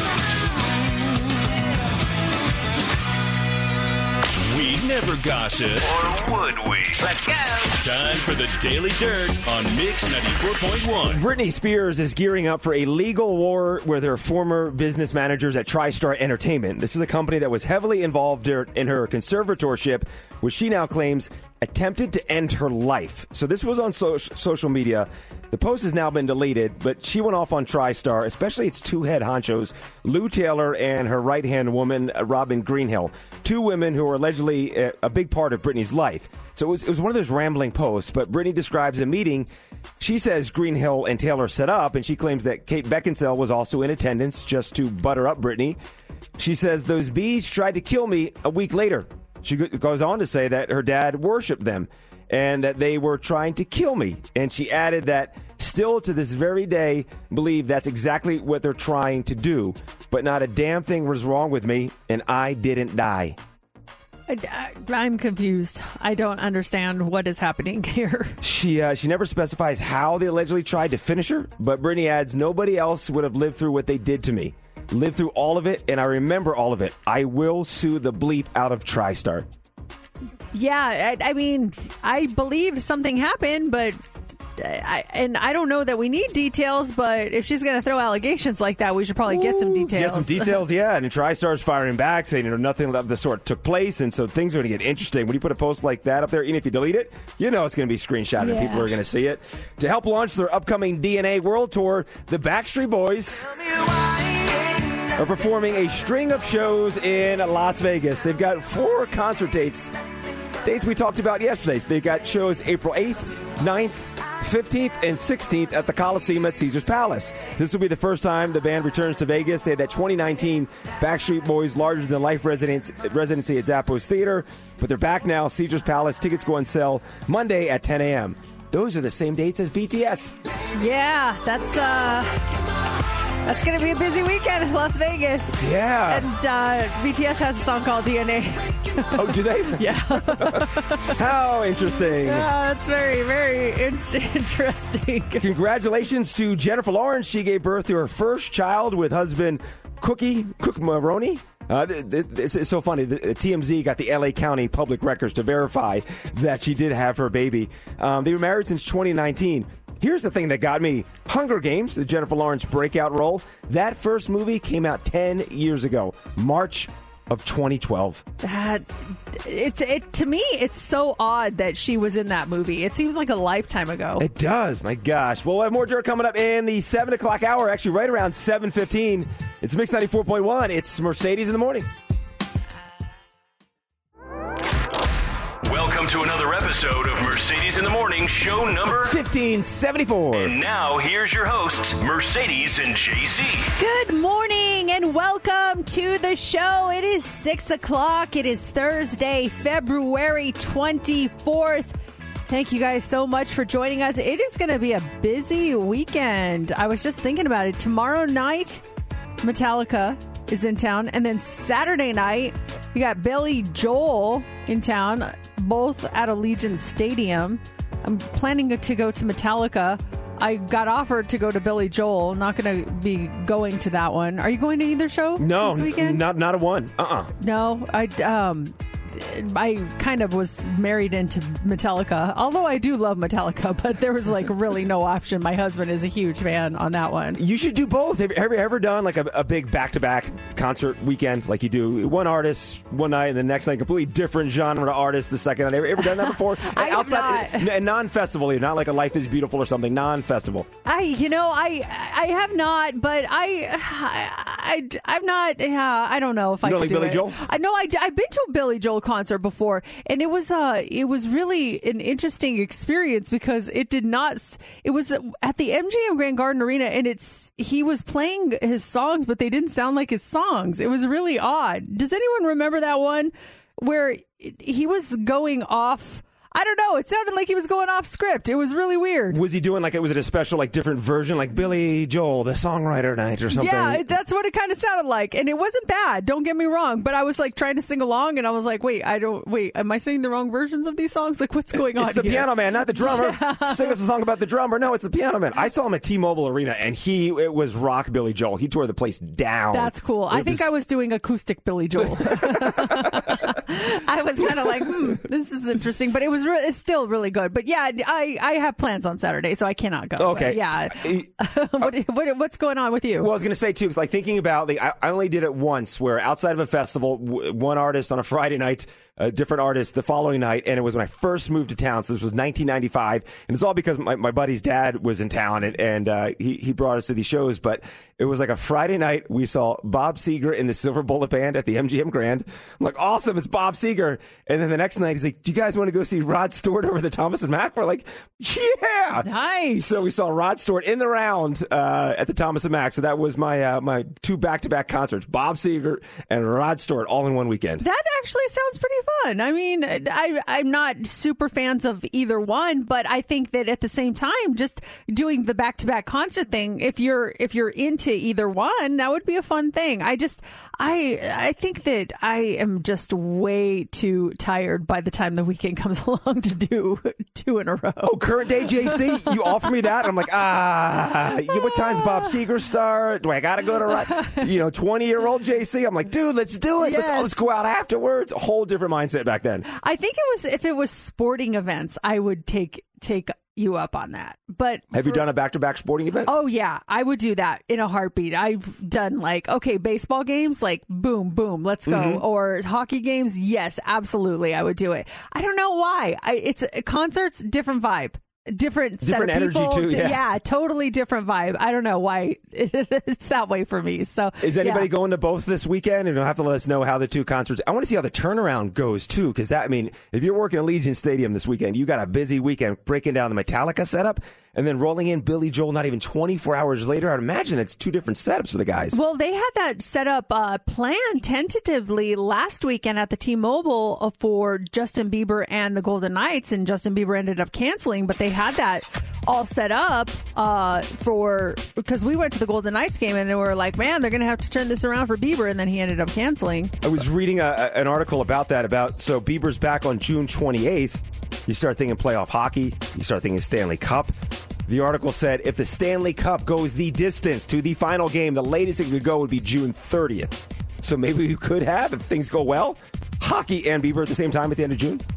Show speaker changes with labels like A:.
A: never gossip. Or would we? Let's go. Time for the Daily Dirt on Mix 94.1.
B: Britney Spears is gearing up for a legal war with her former business managers at TriStar Entertainment. This is a company that was heavily involved in her conservatorship, which she now claims attempted to end her life. So this was on so- social media. The post has now been deleted, but she went off on TriStar, especially its two head honchos, Lou Taylor and her right hand woman, uh, Robin Greenhill. Two women who are allegedly a, a big part of Britney's life. So it was, it was one of those rambling posts, but Britney describes a meeting she says Greenhill and Taylor set up, and she claims that Kate Beckinsale was also in attendance just to butter up Britney. She says those bees tried to kill me a week later. She goes on to say that her dad worshipped them and that they were trying to kill me. And she added that still to this very day believe that's exactly what they're trying to do. But not a damn thing was wrong with me, and I didn't die.
C: I, am confused. I don't understand what is happening here.
B: She uh, she never specifies how they allegedly tried to finish her, but Britney adds nobody else would have lived through what they did to me. Lived through all of it, and I remember all of it. I will sue the bleep out of TriStar.
C: Yeah, I, I mean, I believe something happened, but I, and I don't know that we need details, but if she's going to throw allegations like that, we should probably get some details.
B: Get some details, yeah. And TriStar's firing back, saying you know nothing of the sort took place, and so things are going to get interesting. When you put a post like that up there, even if you delete it, you know it's going to be screenshotted, and
C: Yeah.
B: people are going to see it. To help launch their upcoming DNA World Tour, the Backstreet Boys are performing a string of shows in Las Vegas. They've got four concert dates. Dates we talked about yesterday. They've got shows April 8th, 9th, 15th, and 16th at the Coliseum at Caesars Palace. This will be the first time the band returns to Vegas. They had that 2019 Backstreet Boys larger than life residency at Zappos Theater, but they're back now. Caesars Palace tickets go on sale Monday at 10 a.m. Those are the same dates as BTS.
C: Yeah, that's uh, that's going to be a busy weekend in Las Vegas.
B: Yeah.
C: And uh, BTS has a song called DNA.
B: oh, do they?
C: Yeah.
B: How interesting.
C: Yeah, that's very, very in- interesting.
B: Congratulations to Jennifer Lawrence. She gave birth to her first child with husband Cookie Cooke Maroney. Uh, th- th- it's, it's so funny. The, TMZ got the LA County public records to verify that she did have her baby. Um, they were married since 2019. Here's the thing that got me Hunger Games, the Jennifer Lawrence breakout role. That first movie came out 10 years ago, March of 2012.
C: That it's it to me. It's so odd that she was in that movie. It seems like a lifetime ago.
B: It does. My gosh. Well, we'll have more dirt coming up in the 7 o'clock hour, actually right around 7.15. It's Mix 94.1. It's Mercedes in the morning.
A: Welcome to another episode of Mercedes in the Morning, show number
B: 1574.
A: And now here's your hosts, Mercedes and JC.
C: Good morning and welcome to the show. It is six o'clock. It is Thursday, February 24th. Thank you guys so much for joining us. It is going to be a busy weekend. I was just thinking about it. Tomorrow night, Metallica is in town. And then Saturday night, you got Billy Joel in town, both at Allegiant Stadium. I'm planning to go to Metallica. I got offered to go to Billy Joel. Not going to be going to that one. Are you going to either show
B: No,
C: this weekend?
B: not not a one. Uh uh
C: No, I um I kind of was married into Metallica. Although I do love Metallica, but there was like really no option. My husband is a huge fan on that one.
B: You should do both. Have you ever, ever done like a, a big back to back concert weekend? Like you do one artist one night and the next night, completely different genre of artist the second night. Ever, ever done that before?
C: I have not.
B: Eh, non festival, not like a Life is Beautiful or something, non festival.
C: I you know I I have not, but I I, I am not. Yeah, I don't know if I
B: don't
C: could
B: like
C: do
B: Billy
C: it.
B: Joel?
C: Uh, I know I I've been to a Billy Joel concert before, and it was uh it was really an interesting experience because it did not. It was at the MGM Grand Garden Arena, and it's he was playing his songs, but they didn't sound like his songs. It was really odd. Does anyone remember that one where he was going off? I don't know. It sounded like he was going off script. It was really weird.
B: Was he doing like, it was it a special, like different version, like Billy Joel, the songwriter night or something?
C: Yeah, that's what it kind of sounded like, and it wasn't bad. Don't get me wrong, but I was like trying to sing along, and I was like, "Wait, I don't. Wait, am I singing the wrong versions of these songs? Like, what's going on
B: It's the
C: here?"
B: piano man, not the drummer. Sing us a song about the drummer. No, it's the piano man. I saw him at T-Mobile Arena, and he it was rock Billy Joel. He tore the place down.
C: That's cool.
B: It
C: I think I was doing acoustic Billy Joel. I was kind of like, hmm, this is interesting, but it was re- it's still really good. But yeah, I I have plans on Saturday, so I cannot go.
B: Okay.
C: But yeah.
B: Uh,
C: what, what, what's going on with you?
B: Well, I was going to say too, like thinking about, like, I, I only did it once, where outside of a festival, w- one artist on a Friday night, a different artist the following night, and it was when I first moved to town. So this was 1995, and it's all because my, my buddy's dad was in town, and, and uh, he he brought us to these shows. But it was like a Friday night. We saw Bob Seger in the Silver Bullet Band at the MGM Grand. I'm like, awesome, it's Bob Seger. And then the next night, he's like, do you guys want to go see Rod Stewart over the Thomas and Mack? We're like, yeah,
C: Nice.
B: So we saw Rod Stewart in the round uh, at the Thomas and Mack. So that was my uh, my two back to back concerts: Bob Seger and Rod Stewart, all in one weekend.
C: That actually sounds pretty fun. I mean, I, I'm not super fans of either one, but I think that at the same time, just doing the back to back concert thing, if you're if you're into either one, that would be a fun thing. I just I I think that I am just way too tired by the time the weekend comes along to do two in a row.
B: Oh, current day JC, you offer me that? I'm like, ah, you- what time's Bob Seger start? Do I got to go to, you know, 20 year old JC? I'm like, dude, let's do it. Let's, let's go out afterwards. A whole different mindset back then.
C: I think it was if it was sporting events, I would take take you up on that. But
B: Have you done a back to back sporting event?
C: Oh yeah, I would do that in a heartbeat. I've done like okay, baseball games, like boom, boom, let's go.
B: Mm-hmm.
C: Or hockey games, yes, absolutely, I would do it. I don't know why. I, it's concerts, different vibe. Different, set
B: Different
C: of
B: energy,
C: people.
B: too,
C: D-
B: yeah.
C: totally different vibe. I don't know why it's that way for me. So,
B: Is anybody
C: yeah.
B: going to both this weekend? And you'll have to let us know how the two concerts. I want to see how the turnaround goes too, because that I mean, if you're working at Allegiant Stadium this weekend, you got a busy weekend breaking down the Metallica setup and then rolling in Billy Joel. Not even 24 hours later, I'd imagine it's two different setups for the guys.
C: Well, they had that set up uh, planned tentatively last weekend at the T-Mobile uh, for Justin Bieber and the Golden Knights, and Justin Bieber ended up canceling. But they had that all set up uh, for because we went to the Golden Knights game and they were like, "Man, they're going to have to turn this around for Bieber," and then he ended up canceling.
B: I was reading a, a- an article about that. About so Bieber's back on June 28th. You start thinking playoff hockey. You start thinking Stanley Cup. The article said if the Stanley Cup goes the distance to the final game, the latest it could go would be June 30th. So maybe we could have, if things go well, hockey and Bieber at the same time at the end of June.